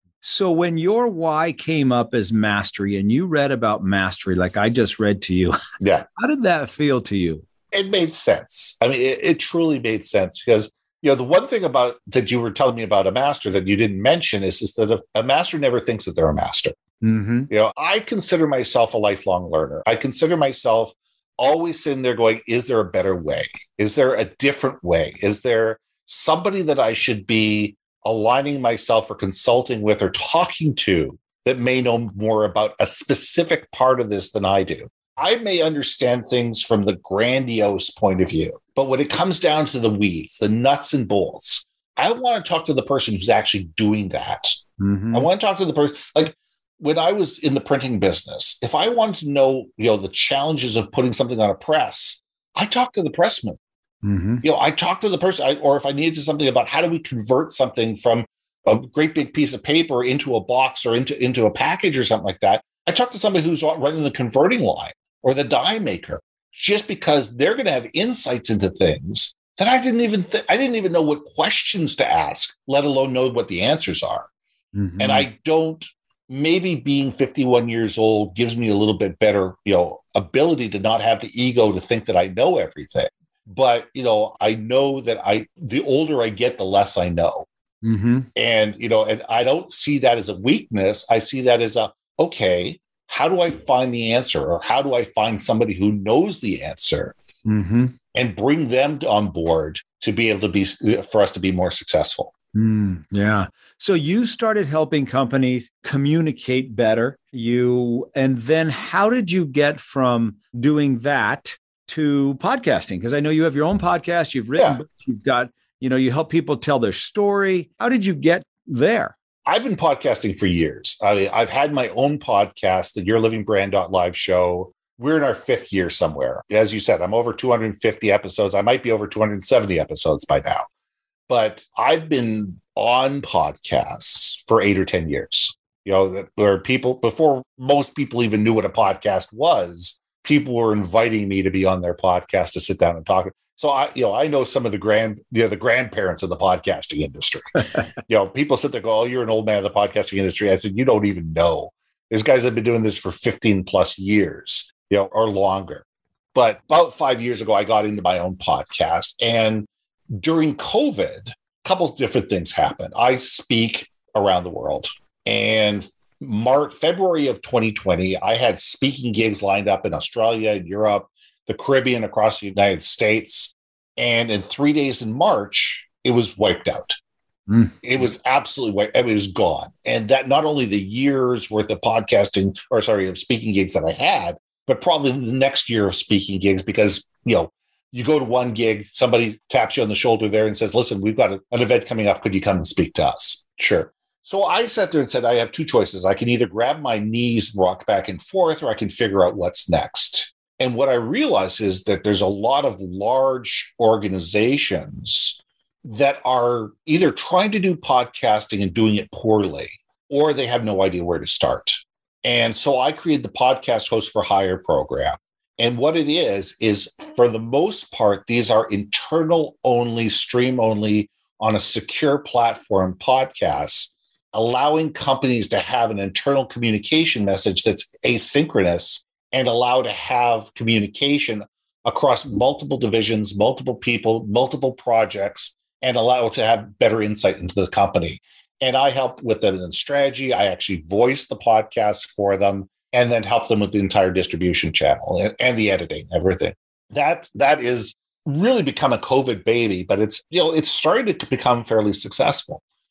So when your why came up as mastery and you read about mastery, like I just read to you, yeah, how did that feel to you? It made sense. I mean, it, it truly made sense because you know the one thing about that you were telling me about a master that you didn't mention is, is that a, a master never thinks that they're a master. Mm-hmm. You know, I consider myself a lifelong learner. I consider myself always sitting there going, is there a better way? Is there a different way? Is there somebody that I should be aligning myself or consulting with or talking to that may know more about a specific part of this than I do? I may understand things from the grandiose point of view, but when it comes down to the weeds, the nuts and bolts, I want to talk to the person who's actually doing that. Mm-hmm. I want to talk to the person like when I was in the printing business, if I wanted to know, you know, the challenges of putting something on a press, I talked to the pressman. Mm-hmm. You know, I talked to the person, I, or if I needed to something about how do we convert something from a great big piece of paper into a box or into into a package or something like that, I talked to somebody who's running the converting line or the die maker, just because they're going to have insights into things that I didn't even th- I didn't even know what questions to ask, let alone know what the answers are. Mm-hmm. And I don't maybe being 51 years old gives me a little bit better, you know, ability to not have the ego to think that I know everything. But, you know, I know that I, the older I get, the less I know. Mm-hmm. And, you know, and I don't see that as a weakness. I see that as a, okay, how do I find the answer? Or how do I find somebody who knows the answer mm-hmm. and bring them on board to be able to be, for us to be more successful? Mm, yeah. So you started helping companies communicate better. You and then how did you get from doing that to podcasting? Because I know you have your own podcast, you've written yeah. books, you've got, you know, you help people tell their story. How did you get there? I've been podcasting for years. I, I've had my own podcast, the Your Living Brand live show. We're in our fifth year somewhere. As you said, I'm over 250 episodes. I might be over 270 episodes by now but I've been on podcasts for eight or 10 years. You know, where people, before most people even knew what a podcast was, people were inviting me to be on their podcast to sit down and talk. So I, you know, I know some of the grand, you know, the grandparents of the podcasting industry. you know, people sit there go, "Oh, you're an old man of the podcasting industry." I said, "You don't even know. There's guys that have been doing this for 15 plus years, you know, or longer." But about five years ago, I got into my own podcast, and during COVID, couple different things happened. I speak around the world, and March, February of 2020, I had speaking gigs lined up in Australia, Europe, the Caribbean, across the United States. And in three days in March, it was wiped out. Mm. It was absolutely wiped. It was gone. And that not only the years worth of podcasting, or sorry, of speaking gigs that I had, but probably the next year of speaking gigs because, you know, you go to one gig, somebody taps you on the shoulder there and says, Listen, we've got an event coming up. Could you come and speak to us? Sure. So I sat there and said, I have two choices. I can either grab my knees and rock back and forth, or I can figure out what's next. And what I realized is that there's a lot of large organizations that are either trying to do podcasting and doing it poorly, or they have no idea where to start. And so I created the Podcast Host for Hire program. And what it is, is for the most part, these are internal only, stream only on a secure platform podcasts, allowing companies to have an internal communication message that's asynchronous and allow to have communication across multiple divisions, multiple people, multiple projects, and allow to have better insight into the company. And I help with them in strategy. I actually voice the podcast for them and then help them with the entire distribution channel and, and the editing, everything. That that is really become a COVID baby, but it's you know it's starting to become fairly successful.